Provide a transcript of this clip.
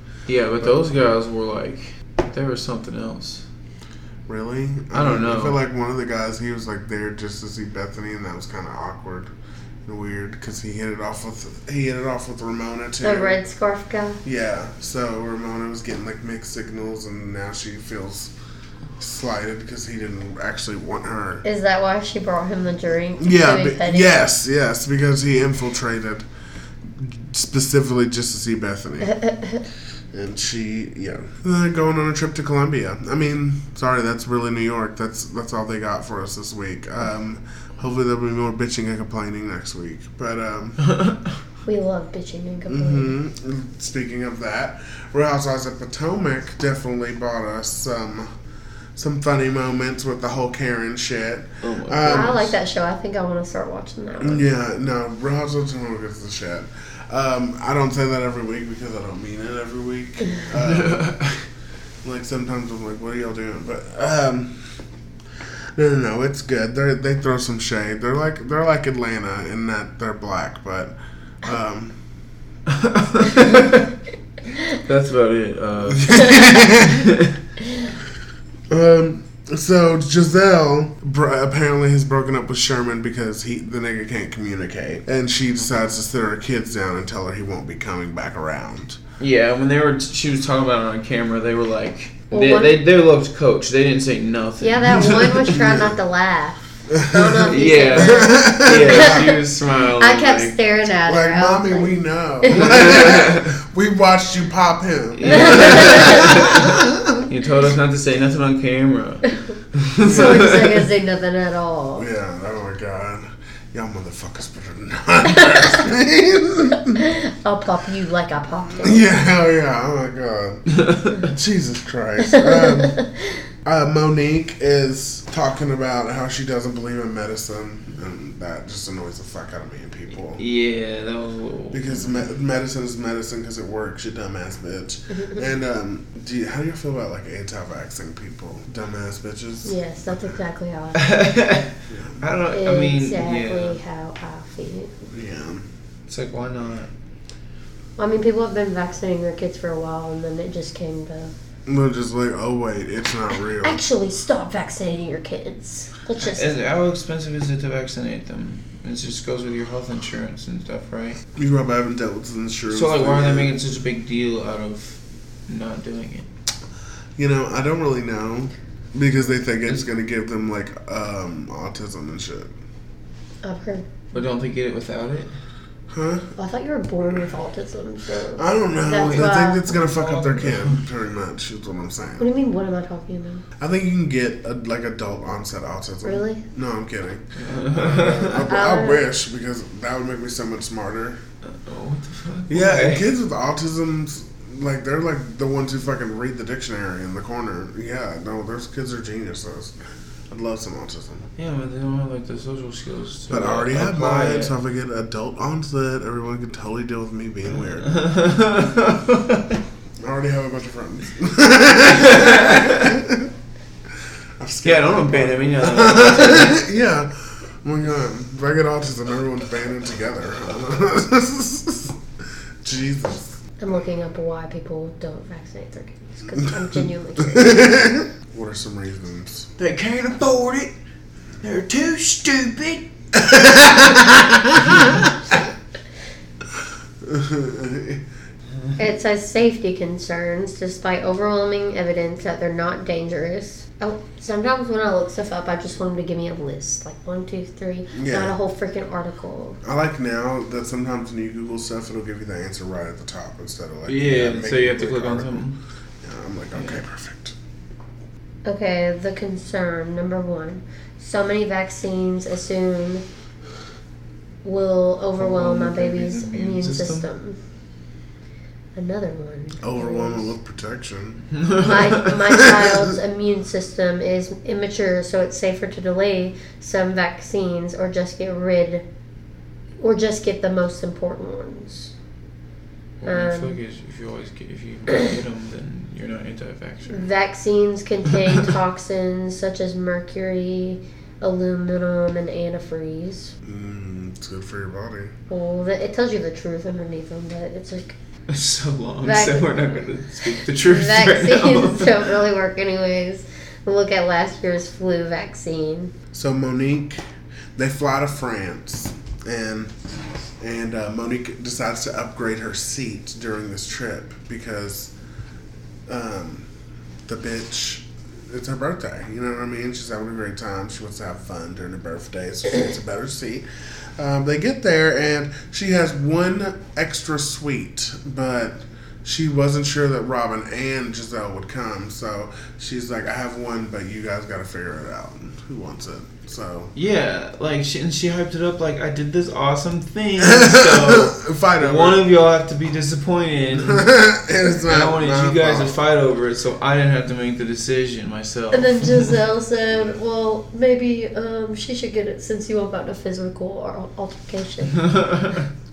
yeah, but those guys were like, there was something else. Really? I don't mean, know. I feel like one of the guys he was like there just to see Bethany, and that was kind of awkward and weird because he hit it off with he hit it off with Ramona too. The red scarf guy? Yeah. So Ramona was getting like mixed signals, and now she feels slighted because he didn't actually want her. Is that why she brought him the drink? Yeah, To be be- petty? yes, yes, because he infiltrated specifically just to see Bethany, and she, yeah, They're going on a trip to Colombia. I mean, sorry, that's really New York. That's that's all they got for us this week. Um, hopefully there'll be more bitching and complaining next week. But um, Oh we love bitching and complaining. mhm. speaking of that, Real Housewives of Potomac definitely bought us some some funny moments with the whole Karen shit. Oh my Um, I like that show. I think I want to start watching that one. Yeah, no, Real Housewives of Potomac is the shit. Um, I don't say that every week because I don't mean it every week. Um, like sometimes I'm like, what are y'all doing? But um, no, no, no, it's good. They they throw some shade. They're like they're like Atlanta in that they're black, but um, That's about it. Uh, um. So Giselle br- apparently has broken up with Sherman because he the nigga can't communicate, and she decides to sit her kids down and tell her he won't be coming back around. yeah, when they were, she was talking about it on camera. They were like, Well, they, one- they, they looked coach. They didn't say nothing. Yeah, that one was trying not to laugh. Don't know if you Yeah. said that. yeah, she was smiling. I kept like- staring at Like, her. I was mommy, like, we know. we watched you pop him. You told us not to say nothing on camera. so we're just not gonna say nothing at all. Yeah, oh my god. Y'all motherfuckers better not. I'll pop you like I popped him. yeah, hell yeah, oh my god. Jesus Christ. Um, uh, Monique is talking about how she doesn't believe in medicine, and that just annoys the fuck out of me and people. yeah, that was a little. Because me- medicine is medicine because it works, you dumbass bitch. And um, do you, how do you feel about like anti-vaxxing people, dumbass bitches? yes, that's exactly how I I don't. I mean, exactly yeah. how I feel. Yeah. It's like why not? I mean, people have been vaccinating their kids for a while, and then it just came to We're just like, oh wait, it's not real. actually stop vaccinating your kids. Let's just And how expensive is it to vaccinate them? It just goes with your health insurance and stuff, right? You probably haven't dealt with the insurance. So like, why are they thing yet. making such a big deal out of not doing it? You know, I don't really know because they think it's gonna give them like um autism and shit. I've heard. But don't they get it without it? Huh? I thought you were born with autism. So. I don't know. That's I why- think it's gonna fuck up their kid pretty much. Is what I'm What do saying. you mean? What am I talking about? I think you can get a, like adult onset autism. Really? No, I'm kidding. I, I Uh, wish because that would make me so much smarter. Oh, what the fuck? Yeah, Why? and kids with autism's like they're like the ones who fucking read the dictionary in the corner. Yeah, no, those kids are geniuses. I'd love some autism. Yeah, but they don't have like the social skills. To, But I already like, have apply mine, it. so if I get adult onset, everyone can totally deal with me being weird. I already have a bunch of friends. I'm yeah, I scared. don't ban them. Yeah, yeah. Oh my god. If I get autism, everyone's banding together. Jesus. I'm looking up why people don't vaccinate their kids because I'm genuinely curious. what are some reasons? they can't afford it. They're too stupid. That's It says safety concerns, despite overwhelming evidence that they're not dangerous. Oh, sometimes when I look stuff up, I just want them to give me a list, like one, two, three, Yeah. not a whole freaking article. I like now that sometimes when you Google stuff, it'll give you the answer right at the top instead of like Yeah, so making you have to a click on article. something. Yeah, I'm like okay, perfect. Okay, the concern number one: so many vaccines assume will overwhelm my baby's immune system. Another one. Overwhelming with protection. My, my child's immune system is immature, so it's safer to delay some vaccines or just get rid, or just get the most important ones. Well, I feel Um, like it's- if you always get if you get them, then you're not Mm. anti-vaxxer. Vaccines contain toxins such as mercury, aluminum, and antifreeze. Mm, it's good for your body. Well, th- it tells you the truth underneath them, but it's like It's so long, so Vac- we're not going to speak the truth vaccines right now. don't really work anyways. Look at last year's flu vaccine. So Monique, they fly to France, and and uh, Monique decides to upgrade her seat during this trip because um, the bitch, it's her birthday. You know what I mean? She's having a great time. She wants to have fun during her birthday, so she gets a better seat. Um, they get there, and she has one extra suite, but she wasn't sure that Robin and Giselle would come, so she's like, "I have one, but you guys got to figure it out. Who wants it?" So. Yeah, like she and she hyped it up like I did this awesome thing. So fight over one it. of y'all have to be disappointed. and And it's not I wanted my you guys to fault. fight over it, so I didn't have to make the decision myself. And then uh, Giselle said, "Well, maybe um, she should get it since you all got in a physical or altercation."